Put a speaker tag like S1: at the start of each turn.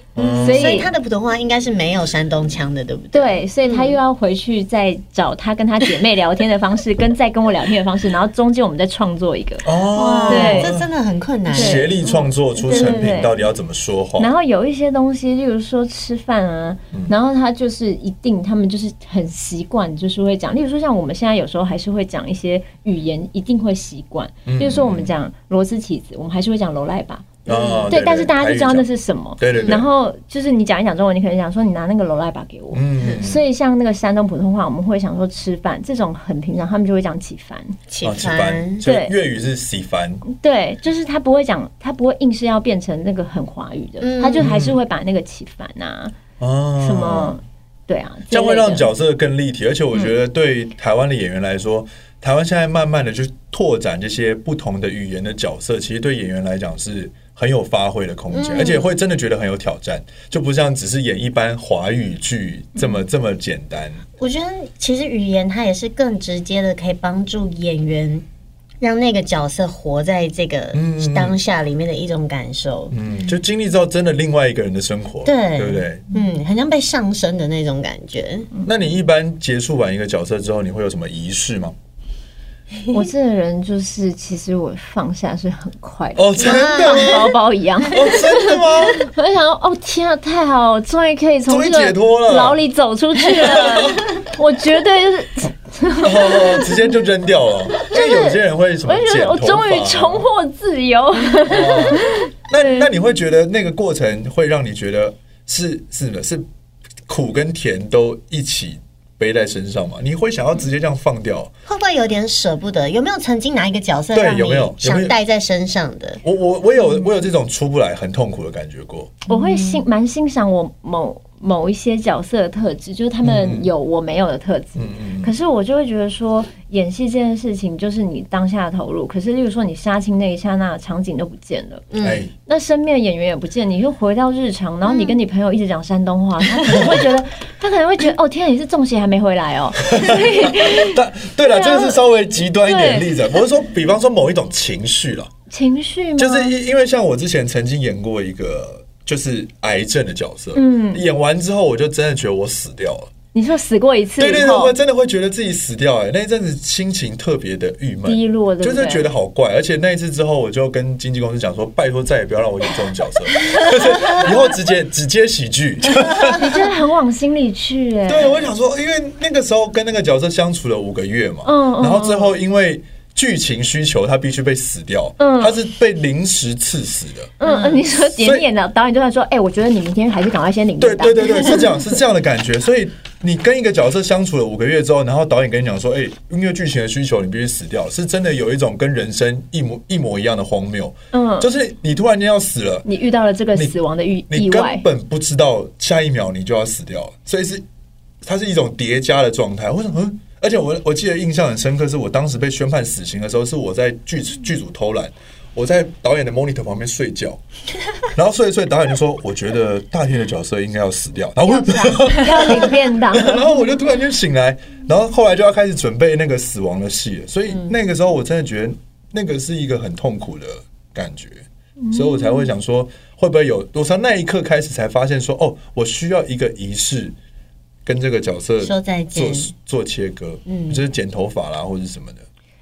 S1: 嗯
S2: 所
S3: 所以
S2: 以
S3: 他。的普通话应该是没有山东腔的，对不对？
S2: 对，所以他又要回去再找他跟他姐妹聊天的方式，跟再跟我聊天的方式，然后中间我们再创作一个，
S1: 哦，
S2: 对
S3: 这真的很困难。
S2: 对
S1: 协力创作出成
S2: 对对
S1: 品
S2: 对
S1: 到底要怎么说话？
S2: 然后有一些东西，例如说吃饭啊，
S1: 嗯
S2: 然后他就是一定，他们就是很习惯，就是会讲。例如说像我们现在有时候还是会讲一些语言，一定会习惯。
S1: 嗯
S2: 例如说我们讲螺丝起子，我们还是会讲罗赖吧，
S1: 哦
S2: 对，但是大家就知道那。
S1: 台语
S2: 是什么。
S1: 对对对
S2: 然后就是你讲一讲中文，你可能讲说你拿那个罗赖吧给我。
S1: 嗯，
S2: 所以像那个山东普通话，我们会想说吃饭这种很平常，他们就会讲起饭。
S3: 起
S1: 哦，
S3: 翻，
S1: 所以
S2: 对
S1: 粤语是喜翻，
S2: 对，就是他不会讲，他不会硬是要变成那个很华语的，
S3: 嗯
S2: 他就还是会把那个起饭啊。
S1: 哦，
S2: 什么，对啊，
S1: 这样会让
S2: 脚
S1: 角色更立体，而且我觉得对台湾的演员来说，台湾现在慢慢的去拓展这些不同的语言的角色，其实对演员来讲是很有发挥的空
S2: 嗯
S1: 间，而且会真的觉得很有挑战，就不像只是演一般华语剧这
S2: 嗯
S1: 么这么简单。
S3: 我觉得其实语言它也是更直接的，可以帮助演员让那个角色活在这个
S1: 嗯
S3: 当下里面的一种感受。
S1: 嗯，就经历到真的另外一个人的生活，
S3: 对
S1: 对不对？
S3: 嗯，很像被上升的那种感觉。
S2: 嗯
S1: 那你一般结束完一个角色之后，你会有什么仪式 吗？
S2: 我这个人就是，其实我放下是很快 的，
S1: 哦，真的
S2: 像
S1: 吗？
S2: 包包一样。
S1: 哦，真的吗？
S2: 啊 我就想说，哦天啊，太好了，终于可以从
S1: 终于
S2: 这
S1: 解脱
S2: 个
S1: 了
S2: 牢里走出去 了。我绝对就是，
S1: 哦，直接就扔掉了。因为有些人会什么
S2: 我就觉
S1: 剪
S2: 得
S1: 头
S2: 我
S1: 发，啊
S2: 终于重获自由。
S1: 哦那那你会觉得那个过程会让你觉得是是的是苦跟甜都一起背在身上吗？你会想要直接这样放掉？
S3: 会不会有点舍不得？有没有曾经哪一个角色
S1: 对
S3: 让你
S1: 有没有有没有
S3: 想带在身上的？
S1: 我我我有我有这种出不来很痛苦的感觉过。
S2: 我会
S1: 嗯
S2: 欣蛮欣赏我某某一些角色的特质，就是他
S1: 嗯
S2: 们有我没有的特质。可是我就会觉得说，演戏这件事情就是你当下的投入，可是例如说你杀青那一刹那，场景都不见了。
S1: 哎、
S2: 那身边的演员也不见，你又回到日常，然
S1: 嗯
S2: 后你跟你朋友一直讲山东话，他 可能会觉得，他可能会觉得，哦天啊，你是中邪还没回来哦，
S1: 但对了，
S2: 对啊
S1: 这个是稍微极端一点的
S2: 对嗯
S1: 例子。我是说，比方说某一种情绪了，
S2: 情绪吗？
S1: 就是因因为像我之前曾经演过一个就是癌症的角色，
S2: 嗯
S1: 演完之后我就真的觉得我死掉了。
S2: 你说死过一次
S1: 对对
S2: 以
S1: 对，
S2: 后
S1: 我，真的会觉得自己死掉哎、那一阵子心情特别的郁闷、
S2: 低落对
S1: 就
S2: 不对
S1: 是觉得好怪。而且那一次之后，我就跟经纪公司讲说，拜托再也不要让我演这种角 色，就是以后直接只接喜剧。
S2: 你真的很往心里去哎、
S1: 对，我想说，因为那个时候跟那个角色相处了五个月嘛，
S2: 嗯嗯
S1: 然后最后因为剧情需求，他必须被死掉，
S2: 嗯
S1: 他是被临时刺死的。
S2: 嗯嗯，你说点点的导演就在说，哎、我觉得你明天还是赶快先领
S1: 对
S2: 便当
S1: 对对对，是这样，是这样的感觉。所以你跟一个角色相处了五个月之后，然后导演跟你讲说：“哎、因为剧情的需求，你必须死掉。”是真的有一种跟人生一模一模一样的荒谬。
S2: 嗯
S1: 就是你突然间要死了，
S2: 你遇到了这个死亡的意
S1: 你
S2: 意
S1: 根
S2: 外，
S1: 本不知道下一秒你就要死掉了，所以是它是一种叠加的状态。我想，嗯，而且我我记得印象很深刻，是我当时被宣判死刑的时候，是我在剧剧组偷懒。我在导演的 monitor 旁边睡觉，然后睡一睡，导演就说：“我觉得大天的角色应该要死掉。”然后 我
S2: 要领便当。
S1: 然后我就突然间醒来，然后后来就要开始准备那个死亡的戏了，所以那个时候我真的觉得那个是一个很痛苦的感觉。
S2: 嗯
S1: 所以我才会想说，会不会有？我从那一刻开始才发现说，哦，我需要一个仪式，跟这个角色
S3: 说再
S1: 做
S3: 见
S1: 做切割，嗯，就是剪头发啦，或者什么的。